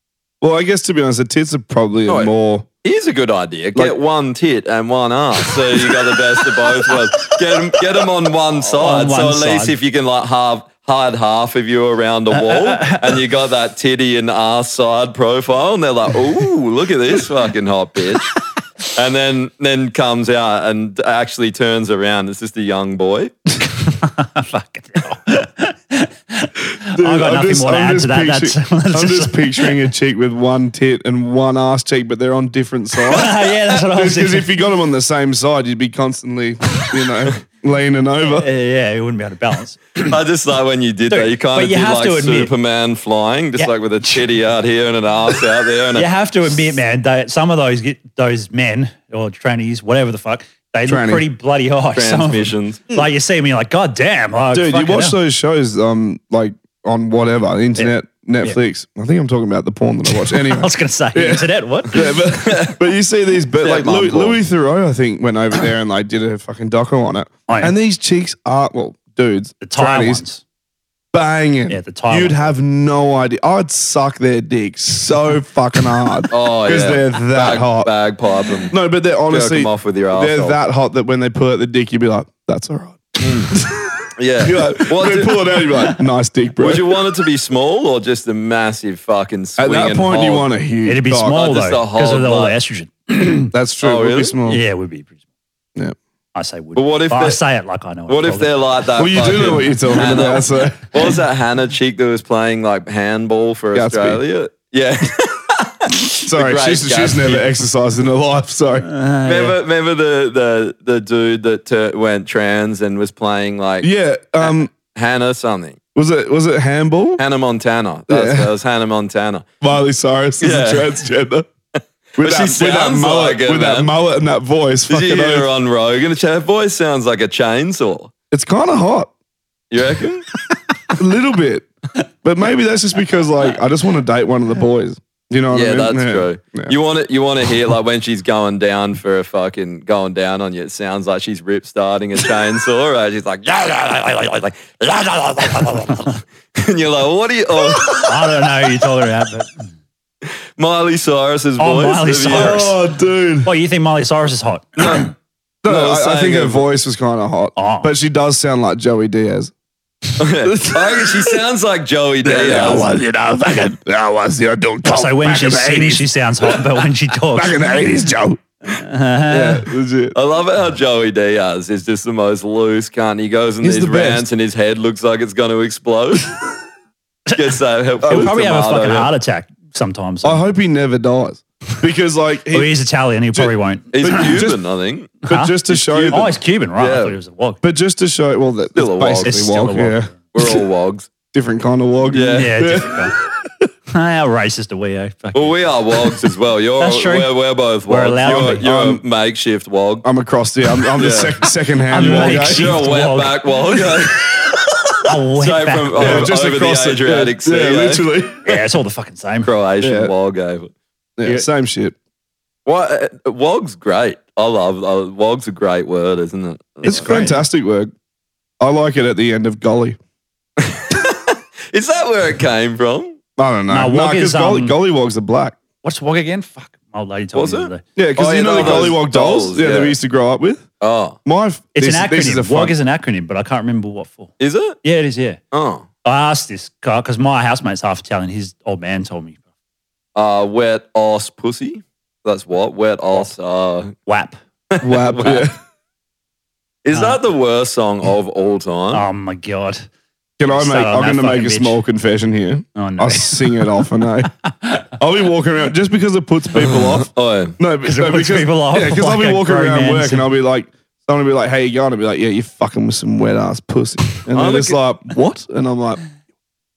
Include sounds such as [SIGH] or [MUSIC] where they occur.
Well, I guess to be honest, the tits are probably No, a it- more. Here's a good idea. Get Like- one tit and one ass, so you got the best of both worlds. Get them, on one side. so one at least side. if you can like half, hide half of you around a [LAUGHS] wall, and you got that titty and ass side profile, and they're like, "Ooh, look at this fucking hot [LAUGHS] bitch," and then then comes out and actually turns around. It's just a young boy. Fucking hell. I've got nothing more to add to that. That's, [LAUGHS] picturing- that's I'm just- just picturing a cheek with one tit and one ass cheek, but they're on [LAUGHS] different sides. [LAUGHS] yeah, [LAUGHS] that's what I was Because thinking. if you got them on the same side, you'd be constantly, you know, leaning over. [LAUGHS] yeah, yeah, you wouldn't be able [LAUGHS] to balance. I just like when you did that. You kind but of you did have like to admit- Superman flying, just Yeah. like with a chitty out here and an ass out there. And you a, have to admit, man, they, some of those get, those men or trannies, whatever the fuck, they look Tranny. pretty bloody hot. [LAUGHS] Some of them. Transmissions. Like you see me, you're like, God damn, like, Dude, you fucking watch hell." those shows, um, like on whatever internet, Netflix. I think I'm talking about the porn that I [LAUGHS] watch. Anyway, I was gonna say internet. What? Yeah, but, but you see these, but like mum Louis, porn. Louis Theroux, I think went over there and like did a fucking doco on it. Oh, yeah. And these cheeks are well, dudes, The Thai trannies, ones. banging. Yeah, the Thai You'd ones. have no idea. I'd suck their dick so [LAUGHS] fucking hard. Oh, yeah. because they're that Bag- hot. Bagpipe and No, but they're jerk honestly them off with your ass. they're that hot that when they pull out the dick, you'd be like, "That's all right." [LAUGHS] Yeah. You're [LAUGHS] like, What when they did- pull it out, you'd be like, "Nice dick, bro." Would you want it to be small or just a massive fucking swing At that and point, you hold? want a huge. It'd be cock. small oh, just though, the because of whole all the lot. estrogen. That's true. Oh, It would really? be small. Yeah, it would be pretty small. Mm. Yeah. I say would. But what if I they're- say it like I know. What if they're like that? Well, you do know fucking what you're [LAUGHS] talking Hannah- about. So. What was that Hannah chick that was playing like handball for Gatsby. Oh, Australia? [LAUGHS] Yeah. Sorry, great she's, she's Gatsby. never exercised in her life. Sorry. Uh. remember, remember the, the the dude that uh, went trans and was playing like yeah. Um. Hannah something. Was it was it handball? Hannah Montana. That, was, Yeah. that was Hannah Montana. Miley Cyrus is Yeah. [LAUGHS] a transgender. With she sounds mullet, like it, with that man. mullet and that voice, Did you fucking hear her oath. on Rogan? Her voice sounds like a chainsaw. it's kind of hot, You reckon? a [LAUGHS] little bit, but maybe that's just because like I just want to date one of the boys. You know what yeah, I mean? that's true. Yeah. You want to you want to hear like when she's going down for a fucking going down on you. It sounds like she's rip starting a chainsaw. Right? She's like, "Yeah, yeah, yeah, yeah, yeah, yeah." [LAUGHS] and you're like, what are you? [LAUGHS] Oh, I don't know. who You're talking about, [LAUGHS] but Miley Cyrus's Oh, voice. Miley Have you- Cyrus. [LAUGHS] Oh, dude. well, you think Miley Cyrus is hot? No, No, I, I saying think her it- voice was kind of hot, Oh. but she does sound like Joey Diaz. I reckon she sounds like Joey Diaz. you know, fucking, that was, you know, doing so when she's singing, she sounds hot, [LAUGHS] but when she talks, [LAUGHS] the 80s, Joe. yeah, legit. I love it how Joey Diaz is just the most loose cunt. He goes in He's these the best. rants and his head looks like it's going to explode. Gets so helpful. he'll with probably have a tomato. fucking heart attack sometimes. Oh, I hope he never dies because, like, he, well, he's Italian. He probably won't. He's But Cuban, you just- I think. but just to show, Oh, that, he's Cuban, right? I Yeah. thought he was [LAUGHS] a wog. but just to show, well, that Still a wog. basically It's still a wog, wog. yeah, We're all wogs. different kind of wog. Yeah. Yeah, different guy. [LAUGHS] How racist are we? eh? Fuck. Well, we are wogs as well. You're That's true. We're, we're both wogs. We're allowed you're to be. you're Um, a makeshift wog. [LAUGHS] I'm across the, I'm, I'm the Yeah. sec- second hand I'm wog. like- eh? makeshift You're a wog. wetback [LAUGHS] wog. Oh, wet Straight back. from yeah. over- over the Adriatic yeah, Sea. eh? literally. Yeah, it's all the fucking [LAUGHS] same. Croatian Yeah. wog. eh? Yeah, Yeah. same shit. What? uh, Wog's great. I love uh, wog's a great word, isn't it? It's great. fantastic work. I like it at the end of golly. Is that where it came from? I don't know. No, No, wog because is, golly, um, golly wogs are black. What's wog again? Fuck, my old lady told Was me. the it? other day. Yeah, because Oh, you yeah, know the no, those Gollywog dolls, dolls, yeah, that yeah. we used to grow up with. Oh, My, f- It's this, an acronym. This is a fun, wog is an acronym, but I can't remember what for. is it? Yeah, it is. Yeah, Oh, I asked this guy because my housemate's half Italian. His old man told me. uh, wet ass pussy. That's what wet ass. Uh, WAP. [LAUGHS] WAP. yeah. is that the worst song of all time? Uh. Oh my god. Can I make? Start on I'm that going to make a fucking bitch. small confession here. Oh no. I'll sing it off, and I, [LAUGHS] I'll be walking around just because it puts [LAUGHS] people off. Oh, yeah. No, because Uh-huh. it puts people off, Yeah, because I'll like be a walking grown around man work, sing- and I'll be like, someone will be like, "Hey, you going?" I'll be like, "Yeah, you fucking with some wet ass pussy," I'm and they're a just g- like, "What?" And I'm like,